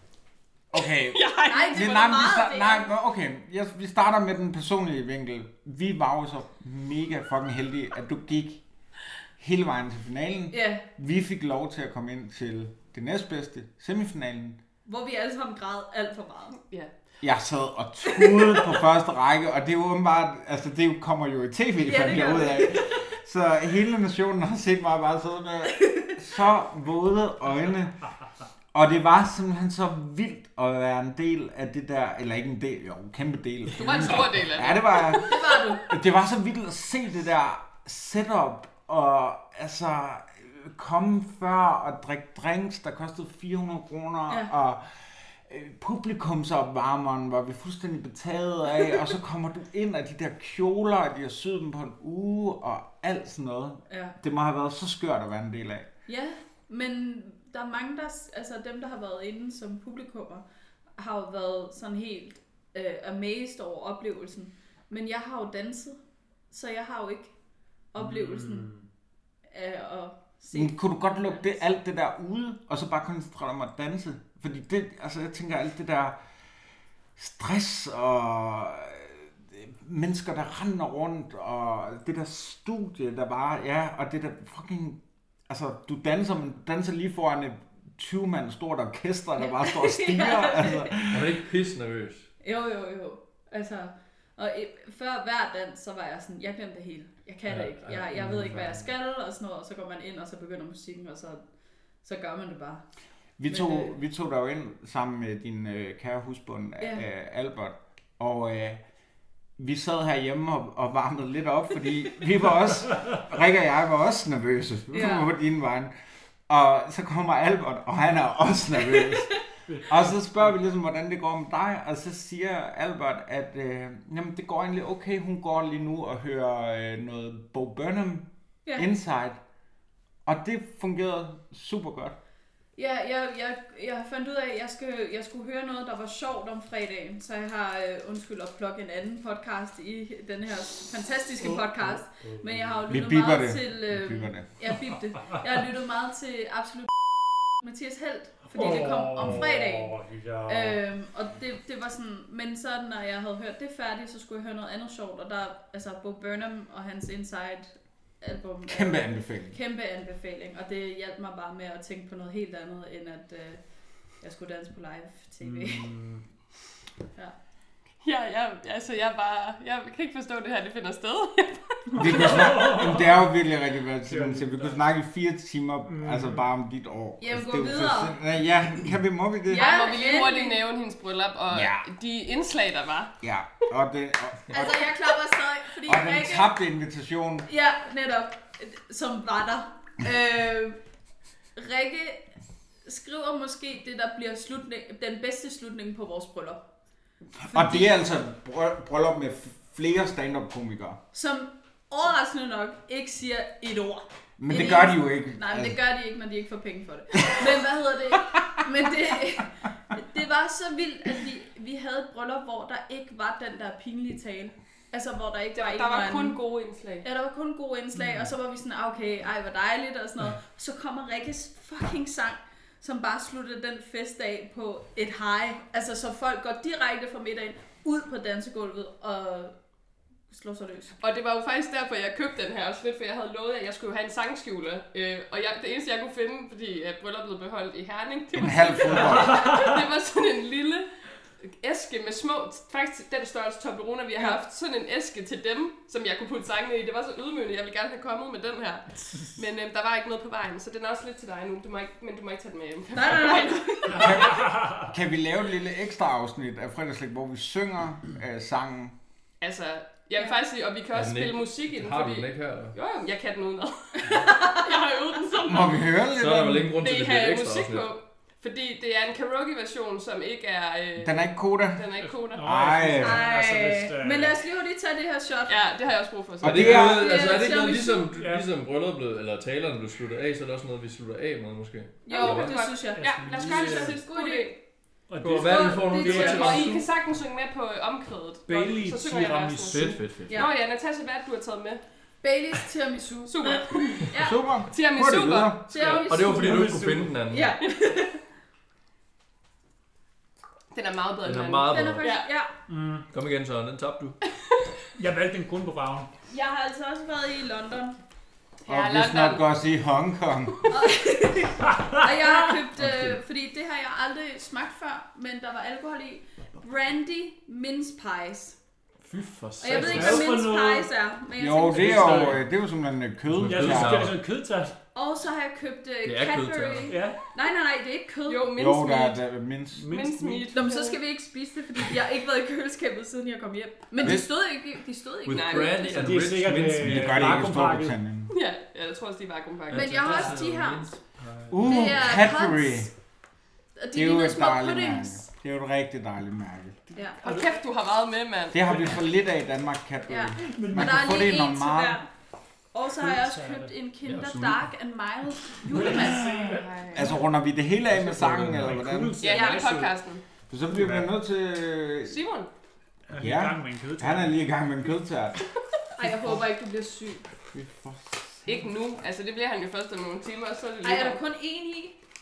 Okay, Nej, Men det var nej, men da vi meget start, det. nej, men okay. Jeg, vi starter med den personlige vinkel. Vi var jo så mega fucking heldige, at du gik hele vejen til finalen. Ja, Vi fik lov til at komme ind til det næstbedste, semifinalen. hvor vi alle sammen græd alt for meget. Ja. Jeg sad og tudede på første række, og det er jo åbenbart, altså det kommer jo i tv, Ja, ja, fandt det gør jeg ud det. af. Så hele nationen har set mig bare sidde med så våde øjne. Og det var simpelthen så vildt at være en del af det der, eller ikke en del, jo, en kæmpe del. Du var en stor del af det. Ja, det var jeg. Det var du. Det var så vildt at se det der setup, og altså øh, komme før og drikke drinks, der kostede 400 kroner, Ja. ja. og øh, publikumsopvarmeren var vi fuldstændig betaget af, og så kommer du ind af de der kjoler, og de har syet dem på en uge, og alt sådan noget. Ja. Det må have været så skørt at være en del af. Ja, men der er mange, der, altså dem, der har været inde som publikummer, har jo været sådan helt øh, amazed over oplevelsen. Men jeg har jo danset, så jeg har jo ikke oplevelsen Hmm. mm. af at se. Men kunne du godt lukke det, alt det der ude, og så bare koncentrere dig om at danse? Fordi det, altså jeg tænker alt det der stress og øh, mennesker, der render rundt, og det der studie, der bare ja, og det der fucking... Altså, du danser, men du danser lige foran et 20 mand stort orkester, der bare står og stiger. altså. Er man ikke pisse nervøs? Jo, jo, jo. Altså, og i- før hver dans, så var jeg sådan, jeg glemte det hele. Jeg kan Ja, det ikke. ja, Jeg, jeg ja, ved ikke, hvad ja. jeg skal, og sådan noget. Og så går man ind, og så begynder musikken, og så, så gør man det bare. Vi Men, tog, øh, vi tog der jo ind sammen med din øh, kære husbund, Ja. ja. øh, Albert, og øh, vi sad herhjemme og, og varmede lidt op, fordi vi var også, Rikke og jeg var også nervøse Ja. ja. på din vej. Og så kommer Albert, og han er også nervøs. og så spørger vi ligesom, hvordan det går med dig, og så siger Albert, at øh, jamen, det går egentlig okay, hun går lige nu og hører øh, noget Bo Burnham Ja. ja. Inside. Og det fungerede super godt. Ja, jeg, jeg, jeg fandt ud af, at jeg skulle, jeg skulle høre noget, der var sjovt om fredagen, så jeg har, øh, undskyld at plukke en anden podcast i den her fantastiske podcast, men jeg har jo Vi lyttet bipper meget det. til... Vi bipper det. Jeg bip det. Jeg har lyttet meget til Absolut Mathias Helt, fordi det kom om fredagen. Øh, Ja. Øhm, og det, det var sådan, men så når jeg havde hørt det færdigt, så skulle jeg høre noget andet sjovt, og der, altså Bo Burnham og hans Inside album. Kæmpe anbefaling. Kæmpe anbefaling, og det hjalp mig bare med at tænke på noget helt andet, end at øh, jeg skulle danse på live tv. Mm. ja. Ja, jeg, altså, jeg, er bare, jeg kan ikke forstå, at det her det finder sted. Vi kunne snakke, Jamen, det er jo virkelig rigtig meget til den til. Vi kunne snakke i fire timer, mm. altså bare om dit år. Jamen, altså, gå det er jo videre. for sind- Ja, kan vi, må vi det? Ja, Må vi lige hurtigt endelig. nævne hendes bryllup og Ja. de indslag, der var. ja. Og, det, og, og, Altså, jeg klapper stadig, fordi og den Rikke- tabte invitation. Ja, netop. Som var der. Øh, Rikke skriver måske det, der bliver slutning, den bedste slutning på vores bryllup. Og det er altså bry- bryllup med flere stand-up-komikere. Som overraskende nok ikke siger et ord. Men Det det er gør de en- jo ikke. Nej, men Altså, det gør de ikke, når de ikke får penge for det. Men hvad hedder det? Men det, det var så vildt, at vi, vi havde et bryllup, hvor der ikke var den der pinlige tale. Altså, hvor der ikke var en Der var eller anden- kun gode indslag. Ja, der var kun gode indslag, mm. og så var vi sådan, ah, okay, ej, hvor dejligt, og sådan noget. Så kommer Rikkes fucking sang, som bare slutter den festdag på et high. Altså, så folk går direkte fra middagen ud på dansegulvet og slår sig løs. Og det var jo faktisk derfor, jeg købte den her også lidt, for jeg havde lovet, at jeg skulle have en sangskjule. Øh, og jeg, det eneste, jeg kunne finde, fordi øh, brylluppet blev holdt i Herning, det Altså, en var, halv fodbold. det var sådan en lille æske med små, faktisk den størrelse Toblerone, vi har haft, sådan en æske til dem, som jeg kunne putte sangene i. Det var så ydmygende, jeg ville gerne have kommet med den her. Men øh, der var ikke noget på vejen, så den er også lidt til dig nu, du må ikke, men du må ikke tage den med hjem. Nej, nej, nej. Kan vi lave et lille ekstra afsnit af fredagslæg, hvor vi synger øh, sangen? Altså, jeg vil faktisk sige, og vi kan også den spille ikke- musik i den, Har du fordi... den ikke her? Jo, jo, jeg kan den udenad. jeg har øvet den som Må vi høre lidt Så er der af vel den? ingen grund til, at det det bliver her et er ekstra musik afsnit. på. Fordi det er en karaoke-version, som ikke er... Øh, Den er ikke koda. den er ikke koder. Ej. Altså, hvis, Ej. øh, Men lad os lige hurtigt tage det her shot. Ja, det har jeg også brug for. Så. Er det det ikke er- noget, altså er det ikke det er noget, ligesom, musik. Ja. ligesom brylluppet blev, eller talerne blev sluttet af, så er det også noget, vi slutter af med måske. Jo, Ja. det synes jeg. Ja, lad os gøre det til sidst. God idé. og Gå, hvad det, er det for nogle Det er gode til til Og os? I kan sagtens synge med på øh, omkvædet. Nå, Bailey så synger jeg resten. Tiramisu. fedt, fedt. Ja. Nå ja, Natasha, hvad er det, du har taget med? Baileys tiramisu. Super. Super. Tiramisu. Hurtigt super. videre. Tiramisu. Og det var fordi, du ikke kunne finde den anden. Ja, Den er meget bedre Den end er meget den er bedre. faktisk... Ja. Kom igen, Søren, den tabte du. Jeg valgte den kun på farven. Jeg har altså også været i London. Og Ja, vi London. snakker også i Hongkong. Og jeg har købt, øh, fordi det har jeg aldrig smagt før, men der var alkohol i, brandy mince pies. Fy for Og jeg ved ikke, Hvad hvad for mince noget? pies er, men jeg Jo, tænkte, det er jo, øh, det er jo simpelthen øh, kød. Jeg Ja. synes, det er sådan en kødtast. og så har jeg købt øh, Det er kød, Cadbury. Tjerno. Ja. Nej, nej, nej, det er ikke kød. Jo, Jo, mince der er, meat. der er mindst. Mince meat. Nå, men så skal vi ikke spise det, fordi jeg har ikke været i køleskabet, siden jeg kom hjem. Men de Hvis- stod ikke, i- de stod ikke. With i Nej, brandy køledisken. and det er rich sikkert, mince Det øh, meat. gør det ikke i Vakuumpakket. Storbritannien. Ja, ja, jeg tror også, de er vakuumpakket. Men jeg har også de her. Uh, Det er Cadbury. Pots. Og de Det er jo ligner et små dejligt mærke. puddings. Det er jo et rigtig dejligt mærke. Ja. Hold kæft, du har været med, mand. Det har vi for lidt af i Danmark, Cadbury. Ja. Og Man der kan få det er lige i en nogle til meget... hver. Og så har jeg også købt en Kinder Dark and Mild julemasse. Altså, runder vi det hele af med Altså, sangen, eller hvordan? Ja, hele podcasten. Så bliver vi nødt til... Simon, Ja. Ja. I gang med en kødtast. Han er lige i gang med en kødtært. Ej, jeg håber ikke, du bliver syg. ikke nu. Altså, det bliver han jo først om nogle timer, så er det Ej, er lige... der kun én i?